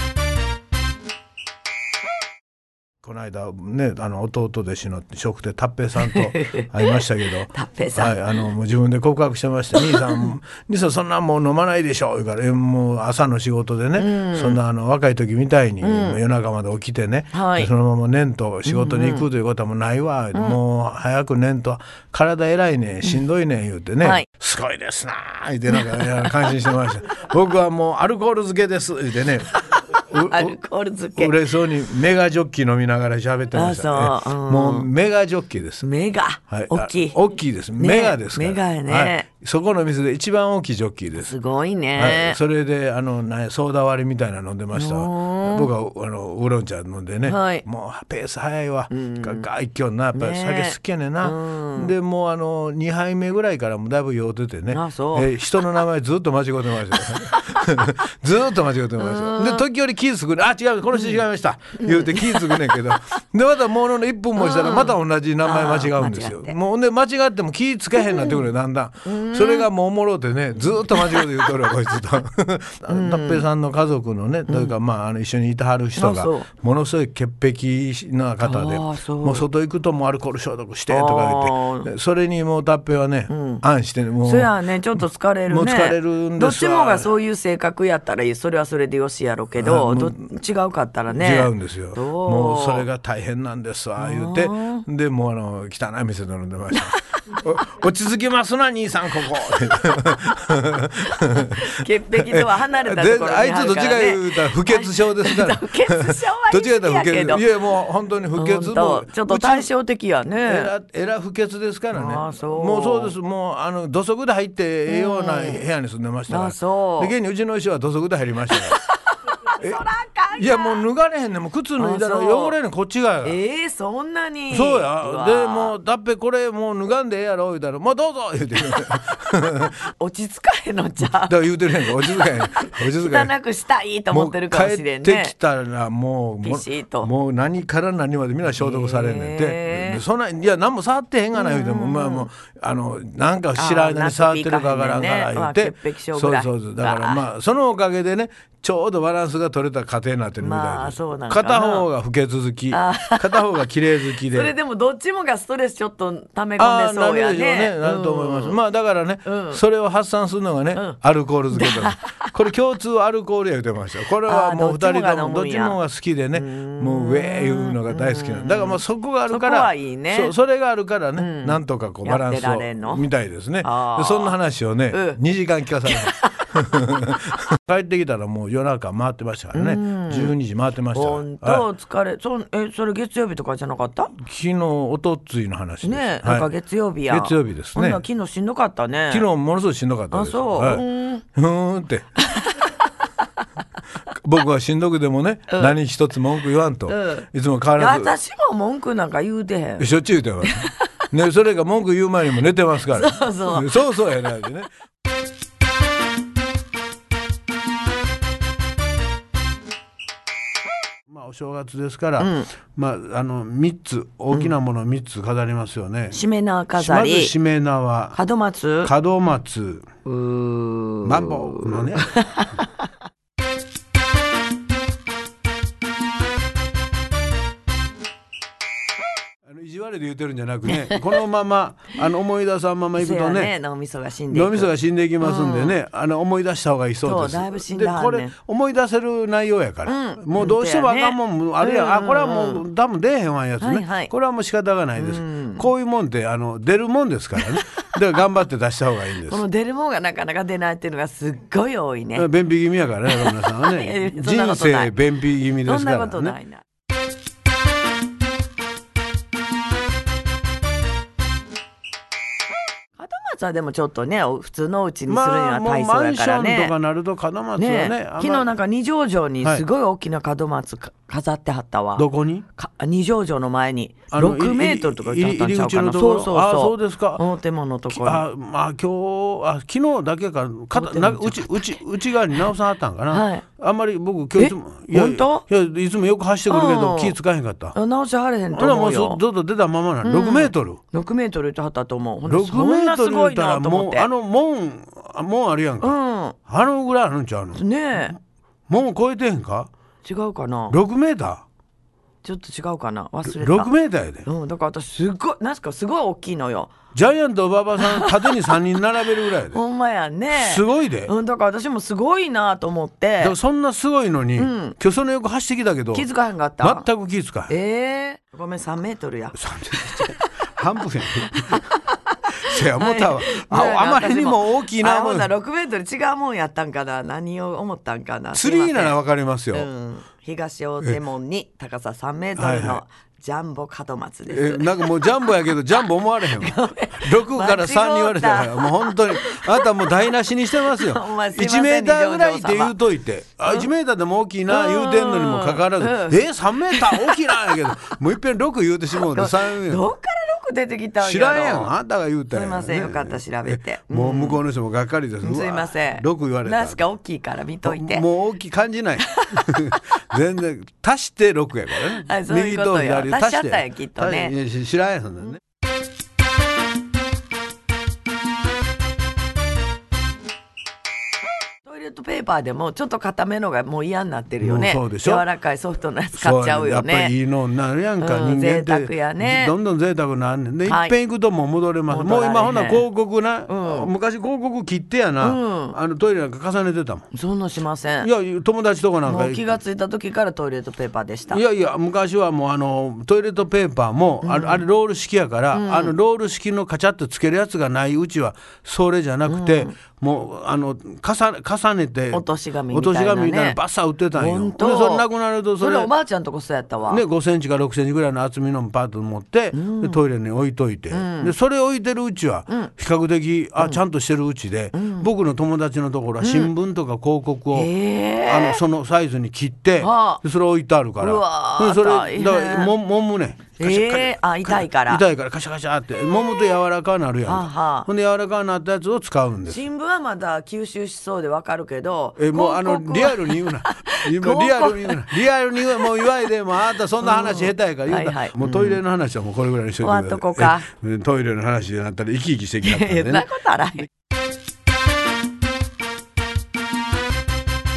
この間ね、あの弟弟子の食亭達平さんと会いました けど達平さんはい、あのもう自分で告白してました「兄さ ん兄さんそんなもう飲まないでしょ」言うからえ「もう朝の仕事でね、そんなあの若い時みたいに、夜中まで起きてね、はいでそのまま年と仕事に行くということはもうないわ、もう早く年と体偉いねしんどいね」言うてね、はいすごいですなー」言ってなんかいや感心してました 「僕はもうアルコール漬けです」言ってねうアルコール漬け。嬉しそうにメガジョッキ飲みながら喋ってました、あそううんもうメガジョッキです。目がはい、大きいあ。大きいです。メガですから。メガやねはい。そこの店で一番大きいジョッキーです。すごいはねい、。それであのなんやソーダ割りみたいなの飲んでましたわ僕はあのウーロン茶飲んでね、はいもうペース早いわ、ガガ一挙なやっぱりねえ酒好きやねんな、でもうあの2杯目ぐらいからもうだいぶ酔うててねあそうえー人の名前ずっと間違ってました よずっと間違ってましたよで時折気ぃつくね「あ違うこの人違いました」言うて気ぃつくねんけ どでまたものの1分もしたらまた同じ名前間違うんですあー間違っよてもうほんで間違っても気ぃつけへんなってくるよだんだんそれがもうおもろうてねずーっと間違って言う とるわこいつとあの達平さんの家族のねというかまああの一緒にいてはる人あがそうものすごい潔癖な方であーそうもう外行くともうアルコール消毒してとか言ってでそれにもう達平はねあんしてねもうそやね、ちょっと疲れるね。もう疲れるんですわどっちもがそういう性格やったらいい。それはそれでよしやろうけど、ど違うかったらね。違うんですよ。どうもうそれが大変なんですわ言うてでもうあの汚い店で飲んでました。 お落ち着きますな兄さんここ。潔癖とは離れたところにあであいつるどかっちらがね。言うたら不潔症ですから 不潔症はど言いっちが言う過ぎやたら不けど潔いやもう本当に不潔も本当ちょっと対うち照的やえね。らえら不潔ですからねあーそうもうそうですもうあの土足で入ってええような部屋に住んでましたから、あそうで現にうちの師匠は土足で入りましたから そらあかんいやもう脱がれへんねんもう靴脱いだらあそう汚れるこっちがえー、そんなにそうわやでもうだっぺこれもう脱がんでええやろ言うたら「もうどうぞ!」言う てだか落ち着かへんのじゃら言うてるやんか落ち着かへん落ち着かへん汚くしたいと思ってるかもしれんもう帰ねってきたらもうもピシッとうもう何から何までみんな消毒されんねんて、へーでそんないや何も触ってへんがな言うても、まあもうあのなんか知らん間に触ってるかわからんから言うあてー、潔癖症そぐらういそうそうだからあーまあそのおかげでねちょうどバランスが取れた家庭になってるみたいです、まあそうなんかな片方が不潔好きあ片方が綺麗好き でそれでもどっちもがストレスちょっと溜めあ込あんでそうやねなるでしょうねなると思います、まあだからね、うんそれを発散するのがね、アルコール漬 けとかこれ共通アルコールや言ってましたよこれはもあうー二どっちも人がとも飲どむっんちやもが好きでねもうウェーいうのが大好きなんだからまあそこがあるからそこはいいねそうそれがあるからね、なんとかこうバランスやってられんのをみたいですねであーそんな話をね、うん2時間聞かされ た帰ってきたらもう夜中回ってましたからね、12時回ってましたから本はい当疲れそんえそれ月曜日とかじゃなかった昨日おとついの話ですねなはいんか月曜日や月曜日ですほねんなら昨日しんどかったね昨日ものすごいしんどかったです。あそうはい、ううーーんって。 僕はしんどくでもね、何一つ文句言わんと、んいつも変わらず私も文句なんか言うてへんしょっちゅう言 ってます。ね、それが文句言う前にも寝てますから。そうそうそうそうやなってね。まあお正月ですから、まああの三つ大きなものを三つ飾りますよね。しめ縄飾まずりしめ縄、門松門松。うーマンボウのね。 あの意地悪で言ってるんじゃなくねこのままあの思い出さんままいくとせやね脳みそが死んでいく脳みそが死んでいきますんでね、あの思い出した方がいいそうですそうだいぶ死んでだはこんねんれ思い出せる内容やから、うんもうどうしてもあかんもん、そうやねあれや、うんあこれはもう多分出えへんわんやつね、はいはいこれはもう仕方がないです、うんこういうもんってあの出るもんですからねだから頑張って出した方がいいんですこの出るもんがなかなか出ないっていうのがすっごい多いね便秘気味やからねロムナさんはね いやそんなこ人とない生便秘気味でそんすかならこねとないな門松はでもちょっとねお普通のうちにするにまあはもう大マ層やンシからョンねとかなると門松はねねあんま昨日なんか二条城にすごい大きな門松か飾ってはったわ、どこにか二条城の前にあの6メートルとか言ってはったんちゃうかな入り入り口のとこそうろそうそうあそうですか表門のところにあまあ今日あ昨日だけかか思ってなるんちゃううちうち内側に直さんあったんかな、はいあんまり僕今日いつもえいや本当いやいつもよく走ってくるけうどん気使えへんかったあ直しはれへんほとな思もううそよずっと出たままなの6メートル、 6メートル言ってはったと思うほんで六そんメーなトすル言ごっいたらなと思もっうてあの門あ門あるやんか、あのぐらいあるんちゃうのうんね門超えてへんかえ違うかな6メータちょっと違うかな忘ーれた6メーターやでうんだから私すっごいなんすかすごい大きいのよジャイアント馬場さん縦に3人並べるぐらいやでほんまやねすごいで、うんだから私もすごいなと思ってでもそんなすごいのに、ん今日そのよく走ってきたけど気づかへんかった全く気づかへんえー、ごめん3メートルや三十半 分やね。せや思ったわ、ねえあ。あまりにも大きいなあもほんんな。ら6メートル違うもんやったんかな何を思ったんかなツリーならわわかりますよ。うん、東大手門に高さ3メートルはいはのジャンボ門松です、えなんかもうジャンボやけどジャンボ思われへんわ6から3に言われたからもう本当にあなたもう台無しにしてますよお前すいませ1んメーターぐらいって言うといてあ1メーターでも大きいな言うてんのにもかかわらずうえ3メーター大きいなやけどもういっぺん6言うてしまうんで3どっから6出てきたんやろ知らんやんあんたが言うたんやんすいませんよかった調べてえもう向こうの人もがっかりですうわすいません6言われたなんすか大きいから見といてもう大きい感じない 全然足して6やからあねそういうことよ右と左足しちゃったんやきっとね足していやし知らんやそんなんねトイレットペーパーでもちょっと固めのがもう嫌になってるよねもうそうでしょ柔らかいソフトなやつ買っちゃうよそやっぱりねいいのになるやんか、うん人間って贅沢やねどんどん贅沢なんねんで、はいい、っぺん行くともう戻れます戻もらうれへん今ほな広告な、う昔広告切ってやな、うんあのトイレなんか重ねてたもんそんなんしませんいや友達とかなんかもう気がついた時からトイレットペーパーでしたいやいや昔はもうあのトイレットペーパーも、あれあれロール式やから、あのロール式のカチャッとつけるやつがないうちはそれじゃなくて、もうあの重ね重ねて落とし紙み落たいとな、ね、し紙みたいなのバッサ売ってたんよ本で当それなくなるとそそれれおばあちゃんとこそうやったわ、ね、5センチから6センチぐらいの厚みのパート持って、でトイレに置いといて、でそれ置いてるうちは比較的、あちゃんとしてるうちで、僕の友達のところは新聞とか広告を、えーあのそのサイズに切って、はあでそれ置いてあるからうわーでそ大れ変だからももむねんえー、あ痛いから痛いからカシャカシャってもむと柔らかなるやんかはあはあほんで柔らかなったやつを使うんです新聞はまだ吸収しそうでわかるけどえもうあの広告はリアルに 言うな今リアルに言うなリアルに言うもう言わいでもうあんたそんな話下手やから言うた、はいはいもうトイレの話はもうこれぐらいにしといて終わっとこうかえトイレの話になったら生き生きしてきたかいや らそんなねことあら へん